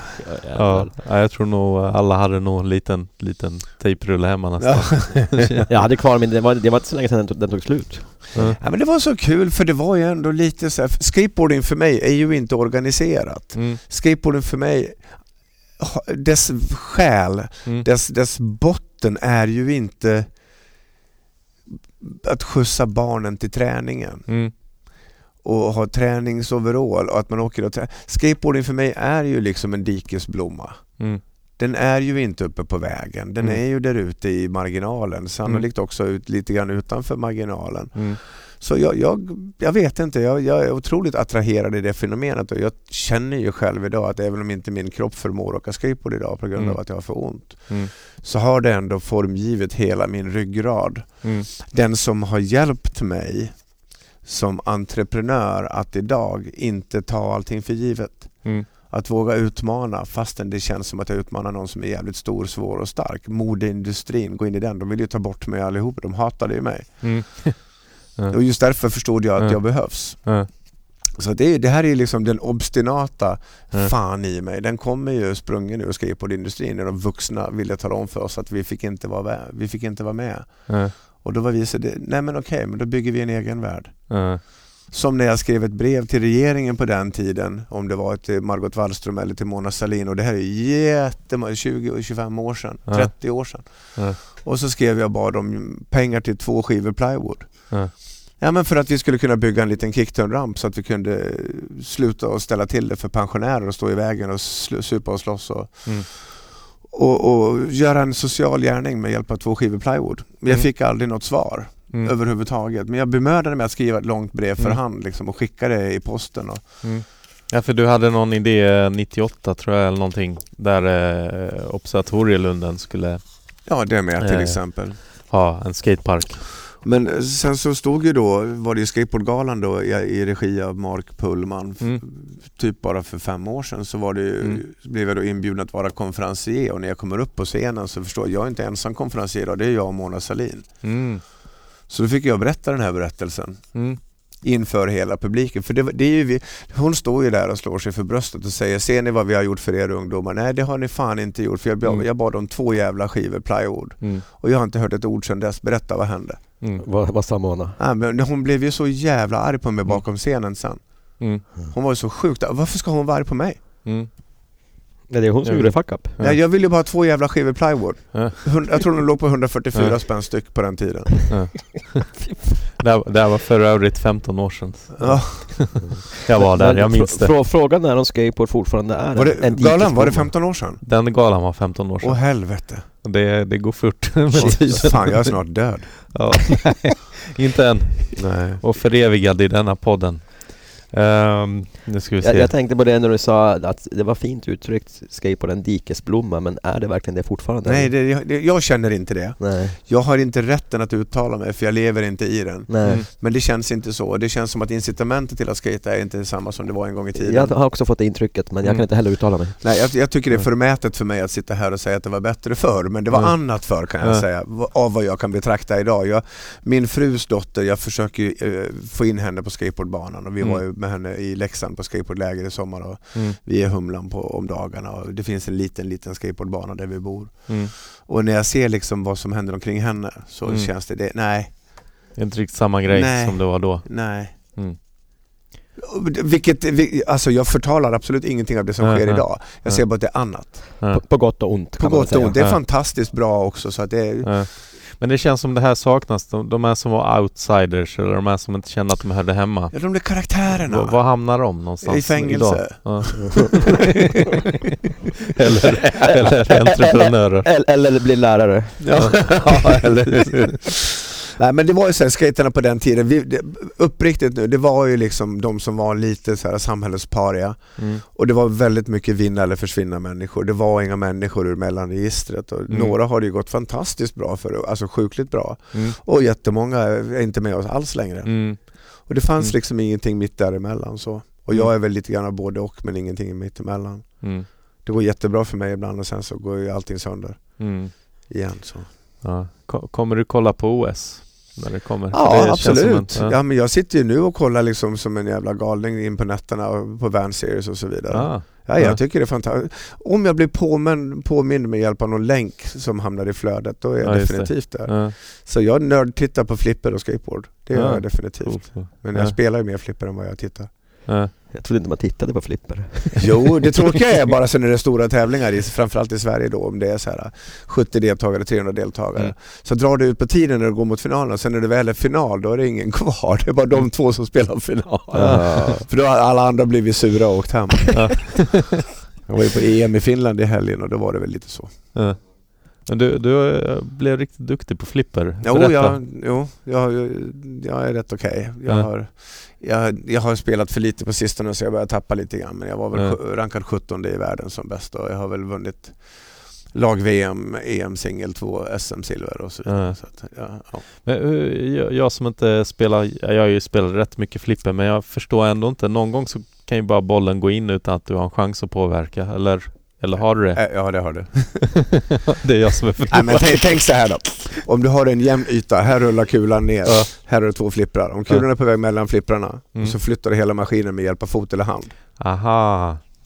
ja, ja, jag tror nog alla hade nog en liten, liten tejprulle hemma nästan. Ja. Jag hade kvar min, det var, det var inte så länge sedan den tog, den tog slut. Ja. Ja, men det var så kul för det var ju ändå lite så här, skateboarding för mig är ju inte organiserat. Mm, Skateboarding för mig, dess själ, mm, dess, dess botten är ju inte att skjutsa barnen till träningen mm, och ha träningsoverall och att man åker och trä- Skateboarding för mig är ju liksom en dikesblomma. mm, Den är ju inte uppe på vägen, den Mm. är ju där ute i marginalen, sannolikt också ut, lite grann utanför marginalen. mm, Så jag, jag, jag vet inte, jag, jag är otroligt attraherad i det fenomenet och jag känner ju själv idag att även om inte min kropp förmår åka skateboard idag på grund Mm. av att jag har för ont mm, så har det ändå formgivit hela min ryggrad. mm, Den som har hjälpt mig som entreprenör att idag inte ta allting för givet. mm, Att våga utmana fastän det känns som att jag utmanar någon som är jävligt stor, svår och stark. Modeindustrin, gå in i den. De vill ju ta bort mig allihop. De hatade ju mig. mm. Och just därför förstod jag att Ja. jag behövs. Så det, det här är liksom den obstinata Ja. fan i mig. Den kommer ju sprungen ur skateboardindustrin när de vuxna ville tala om för oss att vi fick inte vara med. Vi fick inte vara med. Ja. Och då var vi så, det, nej men okej, men då bygger vi en egen värld. Ja. Som när jag skrev ett brev till regeringen på den tiden, om det var till Margot Wallström eller till Mona Sahlin och det här är jättemånga, 20-25 år sedan, Ja. 30 år sedan. Ja. Och så skrev jag bara om pengar till två skivor plywood. Ja. Men för att vi skulle kunna bygga en liten kickturn-ramp så att vi kunde sluta och ställa till det för pensionärer och stå i vägen och supa och slåss och, Mm. Och, och göra en social gärning med hjälp av två skivor plywood. Men jag Mm. fick aldrig något svar. Mm. överhuvudtaget. Men jag bemödade mig att skriva ett långt brev för Mm. hand liksom, och skicka det i posten. Och, Mm. Ja för du hade någon idé 98 tror jag eller någonting där eh, Observatorielunden skulle ja, det med till Eh. exempel. ha en skatepark. Men sen så stod ju då, var det ju Skateboardgalan då i, i regi av Mark Pullman. Mm. Typ bara för fem år sedan så var det ju, Mm. blev jag då inbjuden att vara konferencier och när jag kommer upp på scenen så förstår jag, jag är inte ensam konferencier då, det är jag och Mona Sahlin. Mm. Så då fick jag berätta den här berättelsen Mm. inför hela publiken. För det, det är ju vi, hon står ju där och slår sig för bröstet och säger Ser ni vad vi har gjort för er ungdomar? Nej det har ni fan inte gjort för jag, Mm. jag bad om två jävla skivor plywood Mm. och jag har inte hört ett ord sedan dess. Berätta vad hände? Mm. Vad, vad sa Mona? Ja, men hon blev ju så jävla arg på mig Mm. bakom scenen sen. Mm. Hon var ju så sjukt Varför ska hon vara arg på mig? Mm. Ja, det är hon som Ja. gjorde fuck up. Ja. Nej, jag ville ju bara ha två jävla skivor plywood. Ja. Jag tror de låg på 144 Ja. spänn styck på den tiden. Det, här, det här var för övrigt 15 år sedan. Ja. Jag var där, jag minns det. Frå, frågan är om skateboard fortfarande är Var det, en galan, var det dikesbomma. 15 år sedan? Den galan var 15 år Åh sedan. helvete. Det, det går fort med Shit, tiden. Fan jag är snart död. Ja, nej, inte än. Nej. Och förevigad i denna podden. Nu ska vi se. Jag, jag tänkte på det när du sa att det var fint uttryckt, skateboard en dikesblomma, men är det verkligen det fortfarande? Nej, det, det, jag känner inte det. Nej. Jag har inte rätten att uttala mig för jag lever inte i den. Nej. Mm. Men det känns inte så. Det känns som att incitamentet till att skata är inte detsamma som det var en gång i tiden. Jag har också fått det intrycket, men jag Mm. kan inte heller uttala mig. Nej, jag, jag tycker det är Mm. förmätet för mig att sitta här och säga att det var bättre förr, men det var Mm. annat förr kan jag Ja. säga, av vad jag kan betrakta idag. Jag, min frus dotter, jag försöker ju, eh, få in henne på skateboardbanan och vi Mm. var ju med henne i Leksand på skateboardläger i sommar och Mm. vi är Humlan på, om dagarna och det finns en liten, liten skateboardbana där vi bor. Mm. Och när jag ser liksom vad som händer omkring henne så Mm. känns det, det, nej, Det är inte riktigt samma grej Nej. som det var då. nej. Mm. Vilket, vi- alltså jag förtalar absolut ingenting av det som Nej, sker nej. idag. Jag Nej. ser bara att det är annat. På, på gott och ont På man gott och säga. ont. Det är fantastiskt bra också så att det är. Men det känns som det här saknas. De, de här som var outsiders eller de här som inte kände att de hörde hemma. Ja, de där karaktärerna. Var, var hamnar de någonstans I fängelse. idag? Ja. eller, eller entreprenörer. Eller, eller bli lärare. Ja, eller? Nej men det var ju så här, skaterna på den tiden, vi, det, uppriktigt nu, det var ju liksom de som var lite så här samhällets paria. Mm. Och det var väldigt mycket vinna eller försvinna människor. Det var inga människor ur mellanregistret och Mm. några har det ju gått fantastiskt bra för, alltså sjukligt bra. Mm. Och jättemånga är inte med oss alls längre. Mm. Och det fanns Mm. liksom ingenting mitt däremellan så. Och Mm. jag är väl lite grann av både och men ingenting mitt emellan. Mm. Det går jättebra för mig ibland och sen så går ju allting sönder Mm. igen. Så. Ja. Ko- Kommer du kolla på OS? När det kommer? Ja det absolut. en- ja. men jag sitter ju nu och kollar liksom som en jävla galning in på nätterna på Van Series och så vidare. Ah. Ja, jag Ja. tycker det är fantastiskt. Om jag blir påminn, påmind med hjälp av någon länk som hamnar i flödet, då är jag Ja, just det. definitivt där. Ja. Så jag nördtittar på flipper och skateboard. Det gör Ja, jag definitivt. Men Ja. jag spelar ju mer flipper än vad jag tittar. Ja. Jag trodde inte man tittade på flipper. Jo, det tråkiga är bara sen när det är stora tävlingar, i, framförallt i Sverige då, om det är så här 70 deltagare, 300 deltagare. Mm. Så drar det ut på tiden när du går mot finalen, sen när det väl är final, då är det ingen kvar. Det är bara de två som spelar final. Ja. För då har alla andra blivit sura och åkt hem. Ja. Jag var ju på EM i Finland i helgen och då var det väl lite så. Ja. Men du, du eh, blev riktigt duktig på flipper. Jo, Berätta. jag, jo jag, jag är rätt okej. Jag, Ja. har, jag, jag har spelat för lite på sistone så jag börjar tappa lite grann. Men jag var väl sj- rankad 17 i världen som bäst och jag har väl vunnit lag-VM, EM-singel, två SM-silver och så vidare. Ja. Så att, ja, ja. Men, hur- jag, jag som inte spelar, jag har ju spelat rätt mycket flipper men jag förstår ändå inte. Någon gång så kan ju bara bollen gå in utan att du har en chans att påverka. Eller, eller har du det? Äh, ja, det har du. det är jag som är Nej, förlorare. men tänk, tänk så här då. Om du har en jämn yta, här rullar kulan ner, Ja. här är det två flipprar. Om kulan är på väg mellan flipprarna Mm. så flyttar du hela maskinen med hjälp av fot eller hand. Aha.